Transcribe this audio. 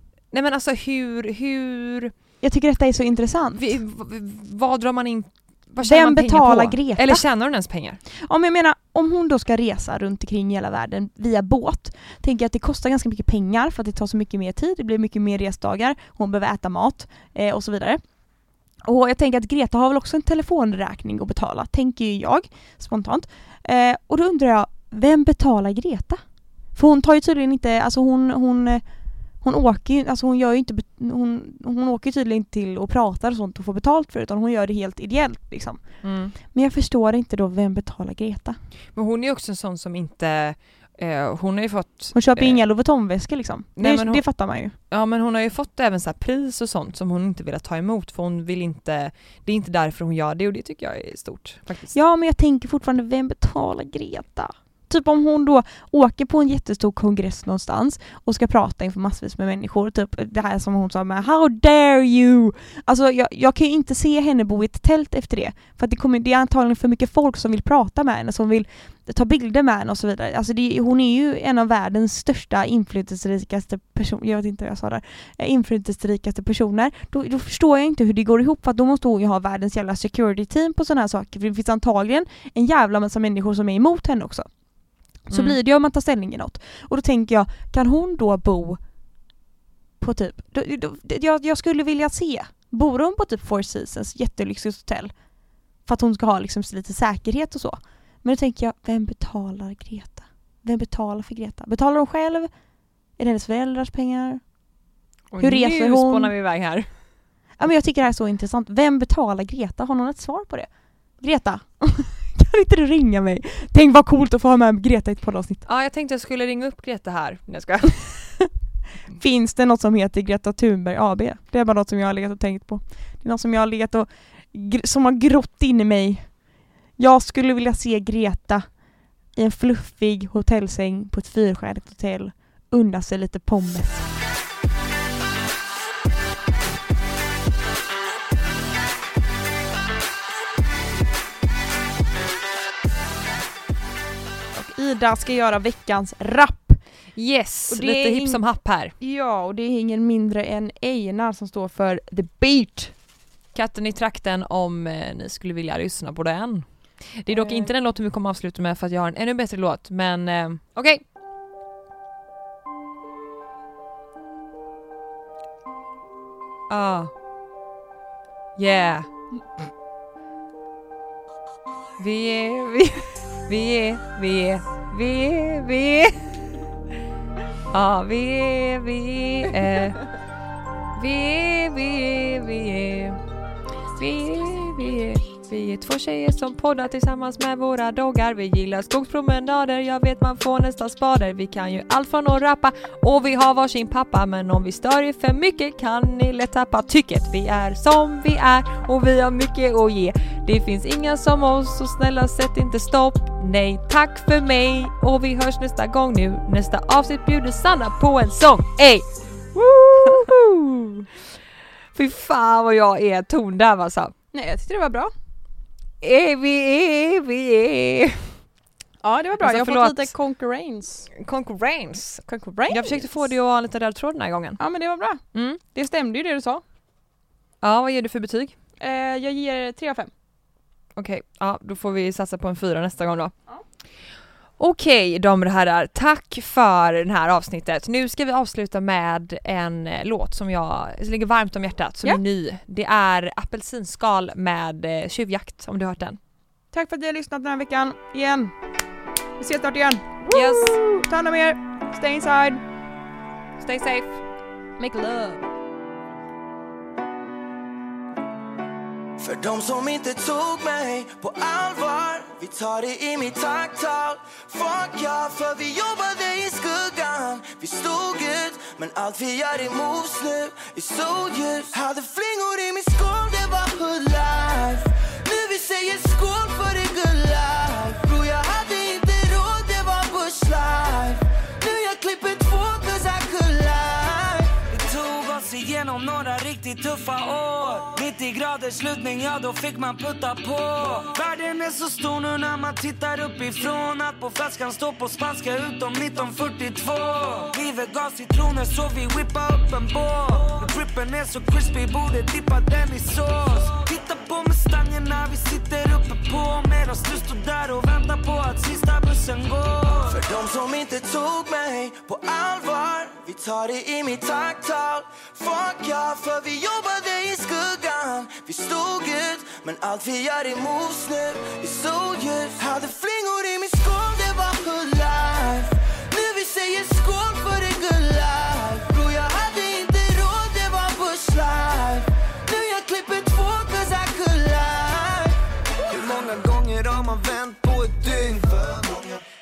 Nej men alltså hur, hur, Jag tycker detta är så intressant. vi, v- vad drar man in, vad tjänar Vem man pengar betalar på? Greta? Eller tjänar hon ens pengar? Om jag menar, om hon då ska resa runt omkring hela världen via båt, tänker jag att det kostar ganska mycket pengar för att det tar så mycket mer tid, det blir mycket mer resdagar, hon behöver äta mat eh, och så vidare. Och jag tänker att Greta har väl också en telefonräkning att betala, tänker ju jag spontant. Eh, och då undrar jag, vem betalar Greta? För hon tar ju tydligen inte, alltså hon, hon, eh, hon åker ju, alltså hon gör ju inte, bet- hon, hon åker ju tydligen inte till och pratar och sånt och får betalt för det, utan hon gör det helt ideellt liksom. Mm. Men jag förstår inte då, vem betalar Greta? Men hon är ju också en sån som inte, eh, hon har ju fått, Hon köper ju Eh. inga Louis Vuitton-väskor liksom. Nej, det, men hon- det fattar man ju. ja men hon har ju fått även så här pris och sånt som hon inte velat ta emot för hon vill inte, det är inte därför hon gör det och det tycker jag är stort faktiskt. Ja men jag tänker fortfarande, vem betalar Greta? Typ om hon då åker på en jättestor kongress någonstans och ska prata inför massvis med människor, typ det här som hon sa med How dare you! Alltså jag, jag kan ju inte se henne bo i ett tält efter det. För att det, kommer, det är antagligen för mycket folk som vill prata med henne, som vill ta bilder med henne och så vidare. Alltså det, hon är ju en av världens största inflytelserikaste personer, jag vet inte vad jag sa där, eh, inflytelserikaste personer. Då, då förstår jag inte hur det går ihop för att då måste hon ju ha världens jävla security team på sådana här saker. För det finns antagligen en jävla massa människor som är emot henne också. Så Mm. blir det ju om man tar ställning i något. Och då tänker jag, kan hon då bo på typ, då, då, jag, jag skulle vilja se, bor hon på typ Four Seasons jättelyxigt hotell? För att hon ska ha liksom lite säkerhet och så. Men då tänker jag, vem betalar Greta? Vem betalar för Greta? Betalar hon själv? Är det hennes föräldrars pengar? Och hur reser nu hon? spånar vi iväg här. Ja, men jag tycker det här är så intressant. Vem betalar Greta? Har någon ett svar på det? Greta, kan inte du ringa mig? Tänk vad coolt att få ha med Greta i ett poddavsnitt. Ja jag tänkte jag skulle ringa upp Greta här, Nej, jag ska. Finns det något som heter Greta Thunberg AB? Det är bara något som jag har legat och tänkt på. Det är något som jag har legat och gr- som har grott in i mig. Jag skulle vilja se Greta i en fluffig hotellsäng på ett fyrstjärnigt hotell unna sig lite pommes. Och Ida ska göra veckans rapp. Yes, Och det lite är hipp in- som happ här. Ja, och det är ingen mindre än Einar som står för The Beat. Katten i trakten om eh, ni skulle vilja lyssna på den. Det är dock Eh. inte den låten vi kommer avsluta med för att jag har en ännu bättre låt men eh, okej. Ah. Yeah. Vi är, vi, vi är, vi är, vi är, vi är. Ja, vi är, vi är. Vi är, vi är, vi är. Vi är, vi är. Vi är två tjejer som poddar tillsammans med våra doggar. Vi gillar skogspromenader, jag vet man får nästan spader. Vi kan ju allt från att rappa och vi har varsin pappa. Men om vi stör er för mycket kan ni lätt tappa tycket. Vi är som vi är och vi har mycket att ge. Det finns inga som oss så snälla sätt inte stopp. Nej tack för mig och vi hörs nästa gång nu. Nästa avsnitt bjuder Sanna på en sång. Ey! Woho! Fy fan vad jag är tondöv alltså. Nej, jag tyckte det var bra. Ey, vi är, vi är. Ja, det var bra. Alltså, jag har förlåt. fått lite concurrence. Konkurrens. concurrence. Jag försökte få dig att ha en liten röd tråd den här gången. Ja, men det var bra. Mm. Det stämde ju det du sa. Ja, vad ger du för betyg? Eh, jag ger 3 av 5. Okej, ja, då får vi satsa på en fyra nästa gång då. Ja. Okej damer och herrar, tack för det här avsnittet. Nu ska vi avsluta med en eh, låt som jag som ligger varmt om hjärtat, som Ja. är ny. Det är Apelsinskal med eh, Tjuvjakt, om du har hört den. Tack för att ni har lyssnat den här veckan igen. Vi ses snart igen. Yes. Woo! Ta hand om er. Stay inside. Stay safe. Make love. För de som inte tog mig på allvar Vi tar det i mitt takttal Fuck ja, för vi jobbade i skuggan Vi stod ut, men allt vi gör är moves nu I solljus Hade flingor i min skål, det var hood life Nu vi säger skål för det good life Bror jag hade inte råd, det var bush life Nu jag klipper två cause I could lie några riktigt tuffa år 90 graders lutning, ja då fick man putta på Världen är så stor nu när man tittar uppifrån Att på flaskan står på spanska utom 1942 Livet gav citroner så vi whippa upp en båt Drippen är så crispy, borde dippa den i sås Titta på Mustangen när vi sitter uppe på Medan du står där och väntar på att sista bussen går För de som inte tog mig på allvar Vi tar det i mitt takttal Fuck ja, för vi jobbade i skuggan Vi stod ut, men allt vi gör är moves nu I solljus Hade flingor i min skål, det var hood life Nu vi säger skål för det good life Bror jag hade inte råd, det var bush life Nu jag klipper två, cause I could lie Hur många gånger har man vänt på ett dygn?